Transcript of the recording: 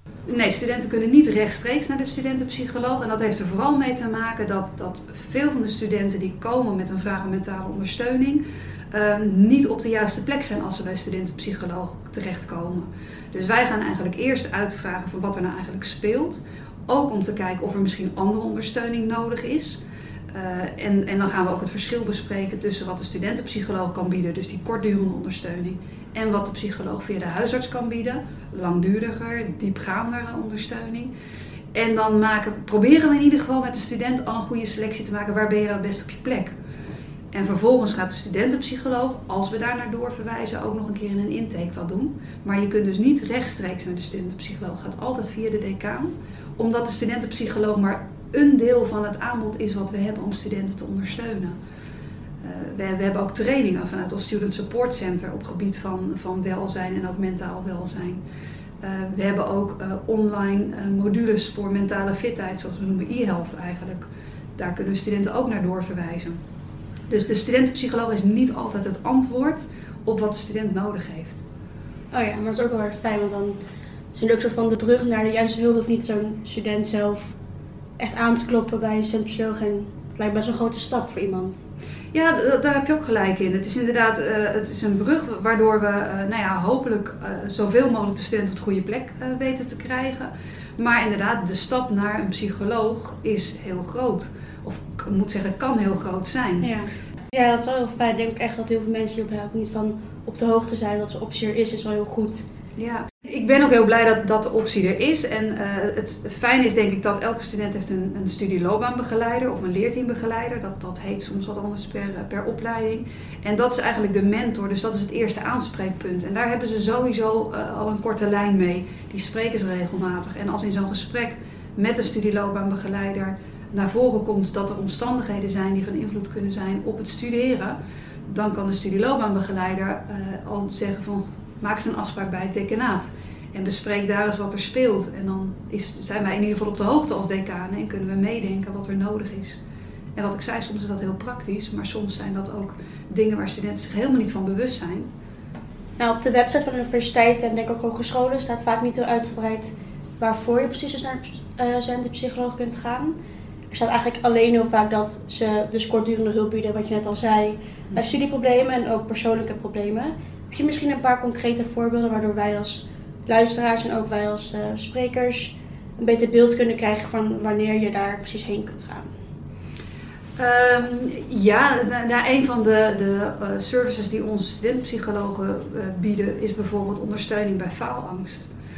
Nee, studenten kunnen niet rechtstreeks naar de studentenpsycholoog. En dat heeft er vooral mee te maken dat, dat veel van de studenten die komen met een vraag om mentale ondersteuning, uh, niet op de juiste plek zijn als ze bij studentenpsycholoog terechtkomen. Dus wij gaan eigenlijk eerst uitvragen van wat er nou eigenlijk speelt. Ook om te kijken of er misschien andere ondersteuning nodig is. Uh, en, en dan gaan we ook het verschil bespreken tussen wat de studentenpsycholoog kan bieden, dus die kortdurende ondersteuning, en wat de psycholoog via de huisarts kan bieden, langduriger, diepgaandere ondersteuning. En dan maken, proberen we in ieder geval met de student al een goede selectie te maken, waar ben je nou het best op je plek. En vervolgens gaat de studentenpsycholoog, als we daar naar doorverwijzen, ook nog een keer in een intake dat doen. Maar je kunt dus niet rechtstreeks naar de studentenpsycholoog, gaat altijd via de decaan. Omdat de studentenpsycholoog maar een deel van het aanbod is wat we hebben om studenten te ondersteunen. Uh, we, we, hebben ook trainingen vanuit ons Student Support Center op gebied van, van welzijn en ook mentaal welzijn. Uh, we hebben ook uh, online modules voor mentale fitheid, zoals we noemen e-health eigenlijk. Daar kunnen studenten ook naar doorverwijzen. Dus de studentenpsycholoog is niet altijd het antwoord op wat de student nodig heeft. Oh ja, maar is ook wel erg fijn, want dan is het ook soort van de brug naar de juiste hulp of niet zo'n student zelf echt aan te kloppen bij een studentpsycholoog. En het lijkt best een grote stap voor iemand. Ja, daar heb je ook gelijk in. Het is inderdaad eh, het is een brug waardoor we eh, nou ja, hopelijk eh, zoveel mogelijk de studenten op de goede plek weten te krijgen. Maar inderdaad, de stap naar een psycholoog is heel groot. Of ik moet zeggen, kan heel groot zijn. Ja. ja, dat is wel heel fijn. Ik denk echt dat heel veel mensen hierop helpen. Niet van op de hoogte zijn dat ze optie er is, is wel heel goed. Ja, ik ben ook heel blij dat, dat de optie er is. En eh, het, het fijne is denk ik dat elke student heeft een, een studieloopbaanbegeleider of een leerteambegeleider. Dat, dat heet soms wat anders per, per opleiding. En dat is eigenlijk de mentor, dus dat is het eerste aanspreekpunt. En daar hebben ze sowieso eh, al een korte lijn mee. Die spreken ze regelmatig. En als in zo'n gesprek met de studieloopbaanbegeleider naar voren komt dat er omstandigheden zijn die van invloed kunnen zijn op het studeren, dan kan de studieloopbaanbegeleider eh, al zeggen van maak eens een afspraak bij het decanaat. En bespreek daar eens wat er speelt. En dan is, zijn wij in ieder geval op de hoogte als decanen en kunnen we meedenken wat er nodig is. En wat ik zei, soms is dat heel praktisch, maar soms zijn dat ook dingen waar studenten zich helemaal niet van bewust zijn. Nou, op de website van de universiteit en denk ik ook hogescholen staat vaak niet heel uitgebreid waarvoor je precies dus naar uh, studentenpsycholoog kunt gaan. Er staat eigenlijk alleen heel vaak dat ze dus kortdurende hulp bieden, wat je net al zei, bij studieproblemen en ook persoonlijke problemen. Heb je misschien een paar concrete voorbeelden waardoor wij als luisteraars en ook wij als uh, sprekers een beter beeld kunnen krijgen van wanneer je daar precies heen kunt gaan? Um, ja, een van de, de uh, services die onze studentpsychologen uh, bieden is bijvoorbeeld ondersteuning bij faalangst.